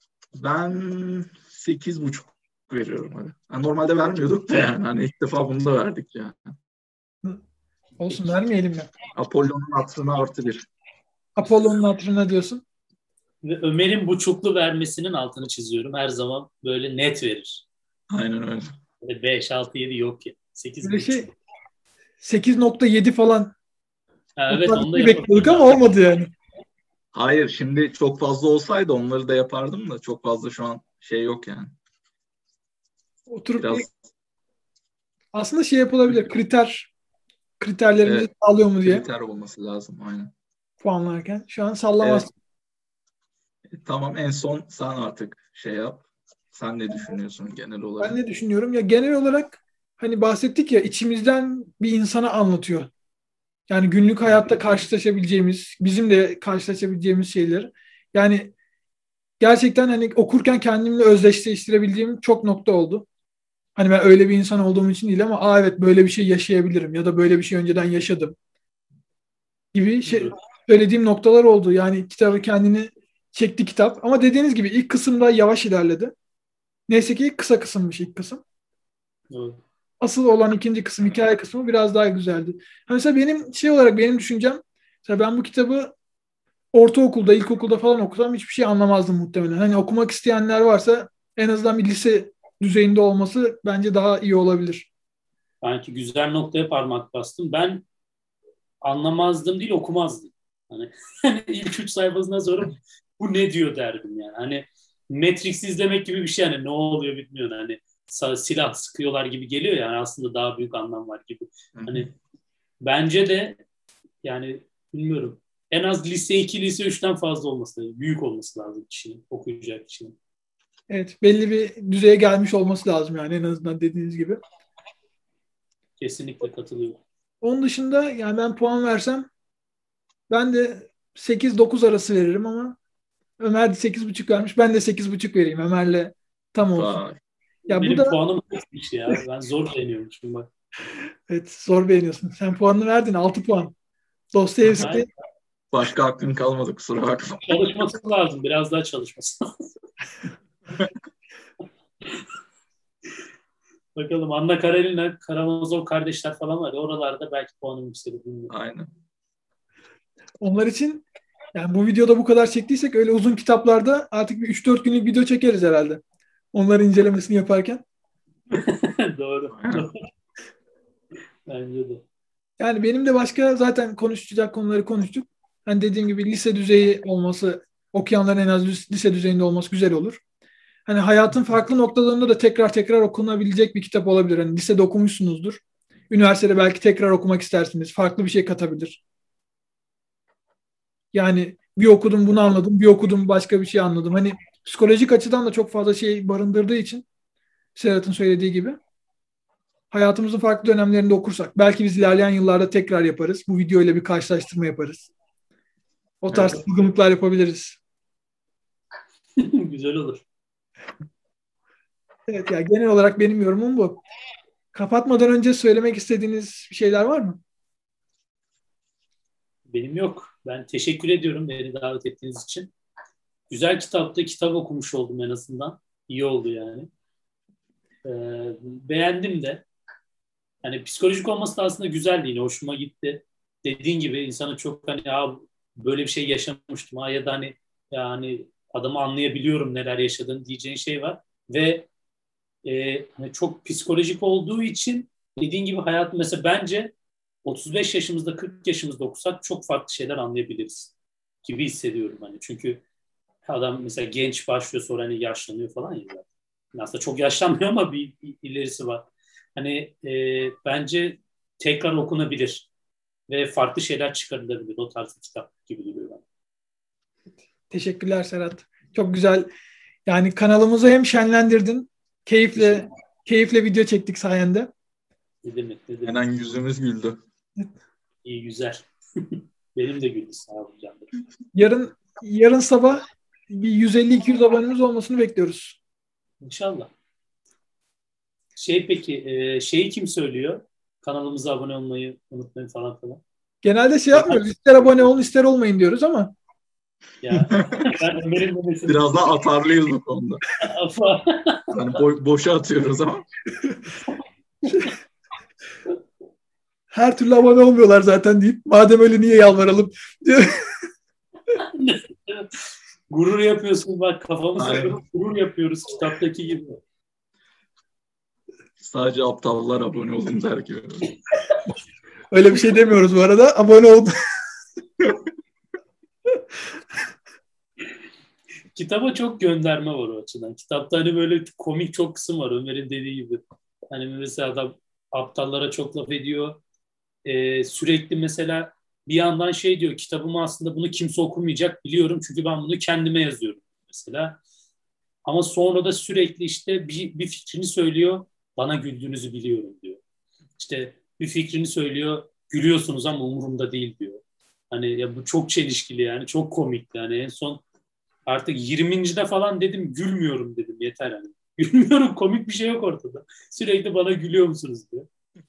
ben sekiz buçuk veriyorum hadi. Yani normalde vermiyorduk da yani hani ilk defa bunu da verdik yani. Olsun vermeyelim ya. Apollon'un hatırına artı bir. Apollon'un hatırına diyorsun. Ve Ömer'in buçuklu vermesinin altını çiziyorum. Her zaman böyle net verir. Aynen öyle. 5, 6, 7 yok ya. 8 Böyle şey 8.7 falan Ha, evet onu da bekliyorduk ama olmadı yani. Hayır şimdi çok fazla olsaydı onları da yapardım da çok fazla şu an şey yok yani. Oturup Biraz... bir... aslında şey yapılabilir kriter kriterlerimizi evet, sağlıyor mu diye. Kriter olması lazım aynen. Puanlarken. Şu an sallamaz. Evet. E, tamam en son sen artık şey yap. Sen ne düşünüyorsun genel olarak? Ben ne düşünüyorum? Ya genel olarak hani bahsettik ya içimizden bir insana anlatıyor. Yani günlük hayatta karşılaşabileceğimiz, bizim de karşılaşabileceğimiz şeyler. Yani gerçekten hani okurken kendimle özdeşleştirebildiğim çok nokta oldu. Hani ben öyle bir insan olduğum için değil ama aa evet böyle bir şey yaşayabilirim ya da böyle bir şey önceden yaşadım gibi şey söylediğim noktalar oldu. Yani kitabı kendini çekti kitap. Ama dediğiniz gibi ilk kısımda yavaş ilerledi. Neyse ki kısa kısımmış ilk kısım. Evet asıl olan ikinci kısım, hikaye kısmı biraz daha güzeldi. mesela benim şey olarak benim düşüncem mesela ben bu kitabı ortaokulda, ilkokulda falan okusam hiçbir şey anlamazdım muhtemelen. Hani okumak isteyenler varsa en azından bir lise düzeyinde olması bence daha iyi olabilir. Sanki güzel noktaya parmak bastım. Ben anlamazdım değil okumazdım. Hani, ilk üç sayfasından sonra bu ne diyor derdim yani. Hani Matrix izlemek gibi bir şey hani ne oluyor bilmiyorum hani silah sıkıyorlar gibi geliyor yani aslında daha büyük anlam var gibi. Hani bence de yani bilmiyorum en az lise 2, lise 3'ten fazla olması lazım. Büyük olması lazım kişinin, okuyacak kişinin. Evet belli bir düzeye gelmiş olması lazım yani en azından dediğiniz gibi. Kesinlikle katılıyorum. Onun dışında yani ben puan versem ben de 8-9 arası veririm ama Ömer de 8.5 vermiş. Ben de 8.5 vereyim. Ömer'le tam olsun. Vay. Ya Benim bu da puanım kaçmış ya. Ben zor beğeniyormuşum bak. evet zor beğeniyorsun. Sen puanını verdin 6 puan. Dostoyevski. Başka hakkın kalmadı kusura bakma. Çalışması lazım. Biraz daha çalışması lazım. Bakalım Anna Karenina, Karamazov kardeşler falan var. ya, Oralarda belki puanım yükselir. Aynen. onlar için yani bu videoda bu kadar çektiysek öyle uzun kitaplarda artık bir 3-4 günlük video çekeriz herhalde. Onların incelemesini yaparken. Doğru. Bence de. Yani benim de başka zaten konuşacak konuları konuştuk. Hani dediğim gibi lise düzeyi olması, okuyanların en az lise düzeyinde olması güzel olur. Hani hayatın farklı noktalarında da tekrar tekrar okunabilecek bir kitap olabilir. Hani lisede okumuşsunuzdur. Üniversitede belki tekrar okumak istersiniz. Farklı bir şey katabilir. Yani bir okudum bunu anladım, bir okudum başka bir şey anladım. Hani psikolojik açıdan da çok fazla şey barındırdığı için Serhat'ın söylediği gibi hayatımızın farklı dönemlerinde okursak belki biz ilerleyen yıllarda tekrar yaparız. Bu video ile bir karşılaştırma yaparız. O tarz Evet. yapabiliriz. Güzel olur. Evet ya genel olarak benim yorumum bu. Kapatmadan önce söylemek istediğiniz bir şeyler var mı? Benim yok. Ben teşekkür ediyorum beni davet ettiğiniz için. Güzel kitaptı. Kitap okumuş oldum en azından. İyi oldu yani. Ee, beğendim de. Hani psikolojik olması da aslında güzeldi yine. Hoşuma gitti. Dediğin gibi insanı çok hani ya böyle bir şey yaşamıştım ha ya da hani yani adamı anlayabiliyorum neler yaşadığını diyeceğin şey var. Ve e, hani çok psikolojik olduğu için dediğin gibi hayat mesela bence 35 yaşımızda 40 yaşımızda okusak çok farklı şeyler anlayabiliriz gibi hissediyorum hani. Çünkü adam mesela genç başlıyor sonra hani yaşlanıyor falan ya. Aslında çok yaşlanmıyor ama bir, bir ilerisi var. Hani e, bence tekrar okunabilir ve farklı şeyler çıkarılabilir. O tarz bir kitap gibi duruyor bana. Teşekkürler Serhat. Çok güzel. Yani kanalımızı hem şenlendirdin. Keyifle keyifle video çektik sayende. Ne demek ne demek. Hemen yüzümüz güldü. İyi güzel. Benim de güldü sağ olun canım. Yarın yarın sabah bir 150-200 abonemiz olmasını bekliyoruz. İnşallah. Şey peki e, şeyi kim söylüyor? Kanalımıza abone olmayı unutmayın falan falan. Genelde şey yapmıyoruz. İster abone olun ister olmayın diyoruz ama Ya ben Ömer'in Biraz daha atarlıyız bu konuda. Hani bo- boşa atıyoruz ama. her türlü abone olmuyorlar zaten deyip madem öyle niye yalvaralım gurur yapıyorsun bak gurur, gurur yapıyoruz kitaptaki gibi. Sadece aptallar abone olun der gibi. Öyle bir şey demiyoruz bu arada. Abone olun. Kitaba çok gönderme var o açıdan. Kitapta hani böyle komik çok kısım var Ömer'in dediği gibi. Hani mesela adam aptallara çok laf ediyor. Ee, sürekli mesela bir yandan şey diyor kitabımı aslında bunu kimse okumayacak biliyorum çünkü ben bunu kendime yazıyorum mesela. Ama sonra da sürekli işte bir, bir fikrini söylüyor bana güldüğünüzü biliyorum diyor. İşte bir fikrini söylüyor gülüyorsunuz ama umurumda değil diyor. Hani ya bu çok çelişkili yani çok komik yani en son artık 20. falan dedim gülmüyorum dedim yeter hani. Gülmüyorum komik bir şey yok ortada. Sürekli bana gülüyor musunuz diyor.